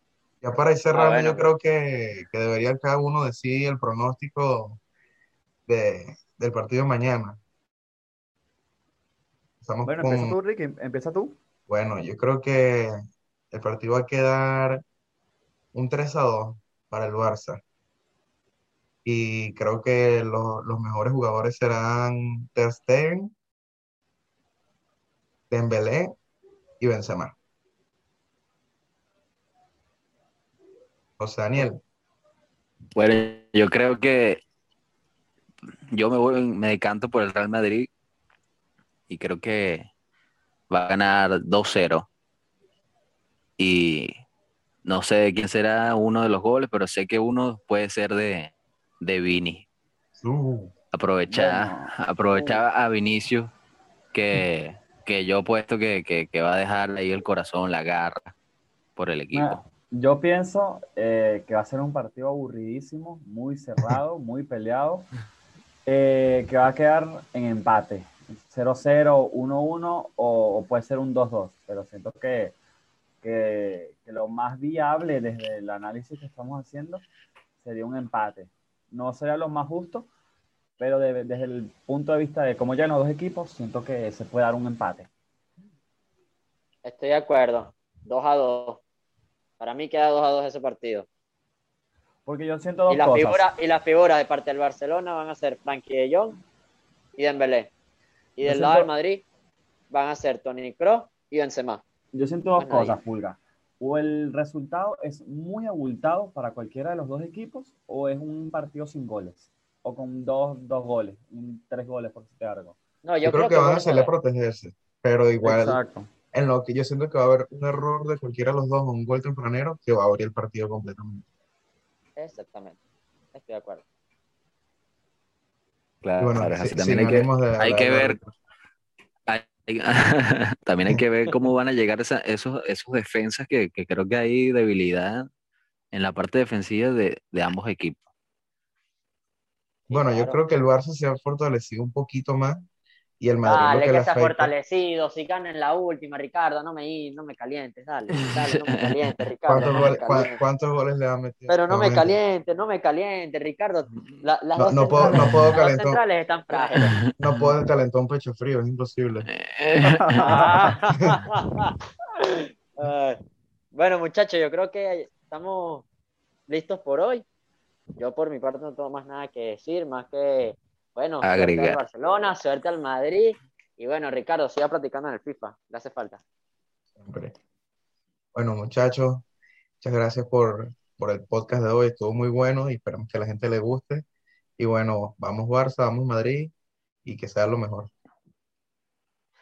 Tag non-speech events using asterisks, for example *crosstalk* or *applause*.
Ya para ir cerrando, yo creo que, que, debería cada uno decir el pronóstico de, del partido mañana. Bueno, empieza tú, Ricky, empieza tú. Bueno, yo creo que el partido va a quedar un 3 a 2 para el Barça. Y creo que los mejores jugadores serán Ter Stegen, Dembélé y Benzema. José Daniel. Bueno, yo creo que yo me voy, me decanto por el Real Madrid y creo que va a ganar 2-0. Y no sé quién será uno de los goles, pero sé que uno puede ser de, de Vini. Uh. aprovechar, a Vinicius, que, que yo he puesto que, que, va a dejar ahí el corazón, la garra por el equipo. yo pienso eh, que va a ser un partido aburridísimo, muy cerrado, muy peleado, eh, que va a quedar en empate. 0-0, 1-1 o, puede ser un 2-2, pero siento que, que, lo más viable desde el análisis que estamos haciendo sería un empate. No sería lo más justo, pero desde el punto de vista de cómo llegan los dos equipos, siento que se puede dar un empate. Estoy de acuerdo, 2 a 2. Para mí queda 2 a 2 ese partido. Porque yo siento dos y las Figuras, y las figuras de parte del Barcelona van a ser Frankie de Jong y Dembélé. Y del lado del Madrid van a ser Tony Kroos y Benzema. Yo siento dos cosas, Pulga. O el resultado es muy abultado para cualquiera de los dos equipos, o es un partido sin goles. O con dos, dos goles, tres goles por si te algo. No, yo, creo, que, van a salir a protegerse, pero igual. En lo que yo siento que va a haber un error de cualquiera de los dos o un gol tempranero que va a abrir el partido completamente. Exactamente. Estoy de acuerdo. Claro, también hay que, ver. *laughs* también hay que ver cómo van a llegar esos, esos defensas que, creo que hay debilidad en la parte defensiva de, de ambos equipos. Bueno, yo creo que el Barça se ha fortalecido un poquito más y el Madrid dale, que, se ha fortalecido, si gana en la última, Ricardo, no me, no me calientes, dale, *laughs* dale, no me calientes, Ricardo. ¿Cuántos, goles, le ha metido? Pero no me caliente, no me caliente, Ricardo. las no, dos no puedo, no puedo calentón, centrales están frágiles. *laughs* No puedo calentar un pecho frío, es imposible. *laughs* bueno, muchachos, yo creo que estamos listos por hoy. Yo por mi parte no tengo más nada que decir, más que bueno, suerte al Barcelona, suerte al Madrid. Y bueno, Ricardo, siga platicando en el FIFA, le hace falta. Bueno, muchachos, muchas gracias por, por el podcast de hoy, estuvo muy bueno y esperamos que a la gente le guste. Y bueno, vamos Barça, vamos Madrid y que sea lo mejor.